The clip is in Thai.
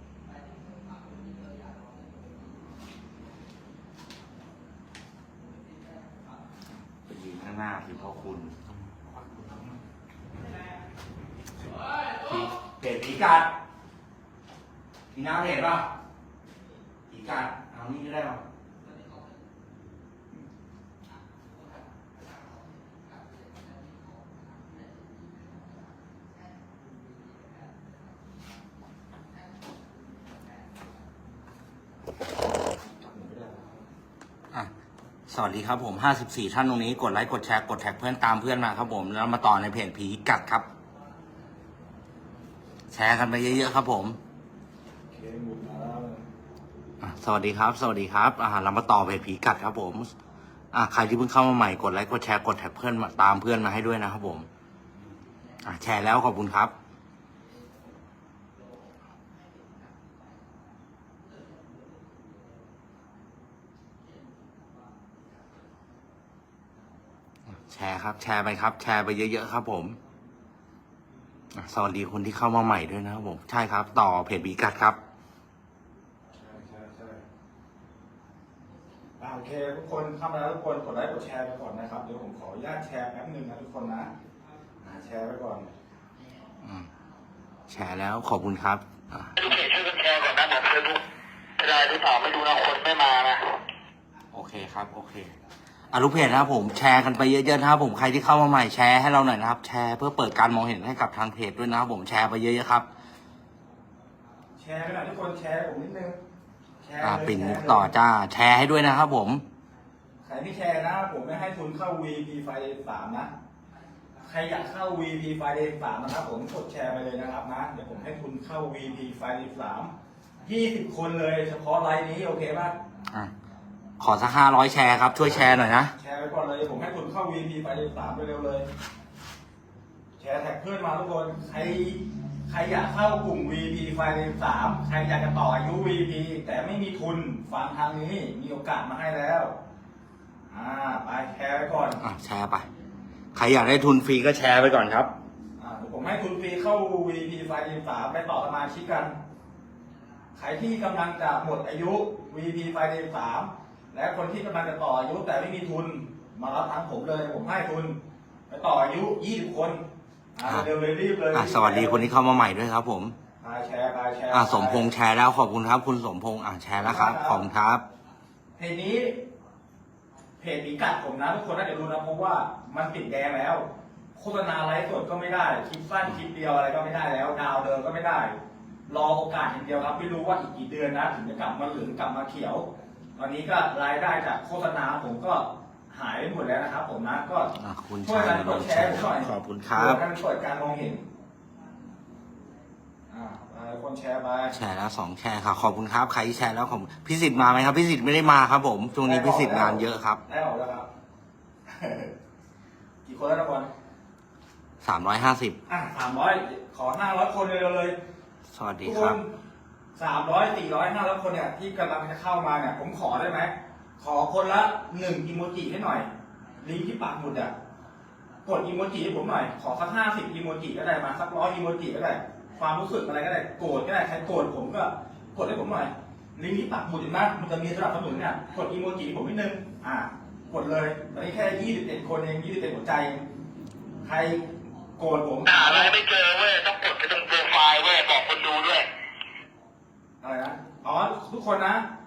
ไปยืนข้างหน้าคือพ่อคุณเพจผีกัดพี่น้ำเห็นป่ะผีกัดเอานี่ก็ได้ป่ะ สวัสดีครับผม 54 ท่านตรงนี้กดไลค์กดแชร์กดแท็กเพื่อนตามเพื่อนมาครับผมแล้วมาต่อในเพจผีกัดครับ แชร์กันไปเยอะๆครับผมสวัสดีครับ สวัสดีครับอ่าเรามาต่อเพจผีกัดครับผมอ่าใครที่เพิ่งเข้ามาใหม่กดไลค์กดแชร์กดแท็กเพื่อนมาตามเพื่อนมาให้ด้วยนะครับผมอ่าแชร์แล้วขอบคุณครับ แชร์ครับ แชร์ไปครับ แชร์ไปเยอะๆครับ ผมอะสวัสดีคนที่เข้ามาใหม่ด้วยนะครับผมใช่ครับ ต่อเพจผีกัดครับใช่ใช่ใช่อ่าโอเคทุกคนเข้ามาแล้วทุกคนกดไลค์กดแชร์ไปก่อนนะครับเดี๋ยวผมขออนุญาตแชร์แป๊บหนึ่งนะทุกคนนะอ่าแชร์ไว้ก่อนอืมแชร์แล้วขอบคุณครับอะดูเพจช่วยกันแชร์ก่อนนะผมเฟซบุ๊กไม่ได้หรือเปล่าไม่รู้นะคนไม่มานะโอเคครับ โอเค อะลูกเพจนะครับผมแชร์กันไปเยอะๆนะครับผมใครที่เข้ามาใหม่แชร์ให้เราหน่อยนะครับ แชร์เพื่อเปิดการมองเห็นให้กับทางเพจด้วยนะครับผมแชร์ไปเยอะๆครับ แชร์ไปหน่อยทุกคนแชร์ผมนิดนึงแชร์อ่าเลยปิ่นแชมุร์กเลยต่อจ้า แชร์ให้ด้วยนะครับผม ใครที่แชร์นะผมไม่ให้ทุนเข้า VP ไฟสามนะ ใครอยากเข้า VP ไฟสามนะครับผมกดแชร์ไปเลยนะครับนะเดี๋ยวผมให้ทุนเข้า VP ไฟสามยี่สิบคนเลยเฉพาะไลน์นี้โอเคป่ะ อะ ขอสักห้าร้อยแชร์ครับ ช่วยแชร์หน่อยนะ แชร์ไปก่อนเลย ผมให้ทุนเข้า VP ไฟสามไปเร็วเลย แชร์แท็กเพื่อนมาทุกคน ใคร ใครอยากเข้ากลุ่ม VP ไฟสามใครอยากจะต่ออายุ VP แต่ไม่มีทุนฟังทางนี้ มีโอกาสมาให้แล้ว อ่า ไปแชร์ไปก่อน อะแชร์ไป ใครอยากได้ทุนฟรีก็แชร์ไปก่อนครับ อ่าเดี๋ยวผมให้ทุนฟรีเข้า VP ไฟสามไปต่อสมาชิกกัน ใครที่กำลังจะหมดอายุ VP ไฟสาม และคนที่กำลังจะต่ออายุแต่ไม่มีทุน มารับทางผมเลยผมให้ทุนไปต่ออายุ20คนอ่าอะเร็วเลยรีบเลยอะสวัสดีคนที่เข้ามาใหม่ด้วยครับ ผมไปแชร์ไปแชร์อะสมพงษ์แชร์แล้วขอบคุณครับ คุณสมพงษ์อะแชร์แล้วครับขอบคุณครับเพจนี้ เพจปีกัดผมนะทุกคนน่าจะรู้นะเพราะว่ามันติดแดงแล้ว โฆษณาไลฟ์สดก็ไม่ได้คลิปสั้นคลิปเดียวอะไรก็ไม่ได้แล้ว ดาวเดิมก็ไม่ได้ รอโอกาสอย่างเดียวครับ ไม่รู้ว่าอีกกี่เดือนนะถึงจะกลับมาเหลืองกลับมาเขียว ตอนนี้ก็รายได้จากโฆษณาผมก็หายไปหมดแล้วนะครับ ผมนะก็อะคุณช่วยชายกันกดแชร์ผมหน่อยขอบคุณครับเพื่อกันเปิดการมองเห็น อ่าไปคนแชร์ไป แชร์แล้วสองแชร์ค่ะขอบคุณครับใครที่แชร์แล้วขอบคุณพี่สิทธิ์มาไหมครับพี่สิทธิ์ไม่ได้มาครับ ผมช่วงนี้พี่สิทธิ์งานเยอะครับได้ออกแล้วครับ กี่คนแล้วนะบอลสามร้อยห้าสิบอะสามร้อยขอห้าร้อยคนเลยเลยสวัสดีทุกคครับน สามร้อยสี่ร้อยห้าร้อยคนเนี่ยที่กำลังจะเข้ามาเนี่ยผมขอได้ไหมขอคนละหนึ่งอีโมจิให้หน่อยลิงก์ที่ปักหมุดอะกดอีโมจิให้ผมหน่อยขอสักห้าสิบอีโมจิก็ได้มาสักร้อยอีโมจิก็ได้ความรู้สึกอะไรก็ได้โกรธก็ได้ใครโกรธผมก็กดให้ผมหน่อยลิงก์ที่ปักหมุดเห็นไหมมันจะมีสำหรับสนุนเนี่ยกดอีโมจิให้ผมนิดนึงอ่ากดเลยตอนนี้แค่ยี่สิบเอ็ดคนเองยี่สิบเอ็ดหัวใจ ใครโกรธผมหาอะไรไม่เจอเว้ยต้องกดไปตรงโปรไฟล์เว้ยบอกคนดูด้วย อะไรนะ อ๋อ ทุกคนนะ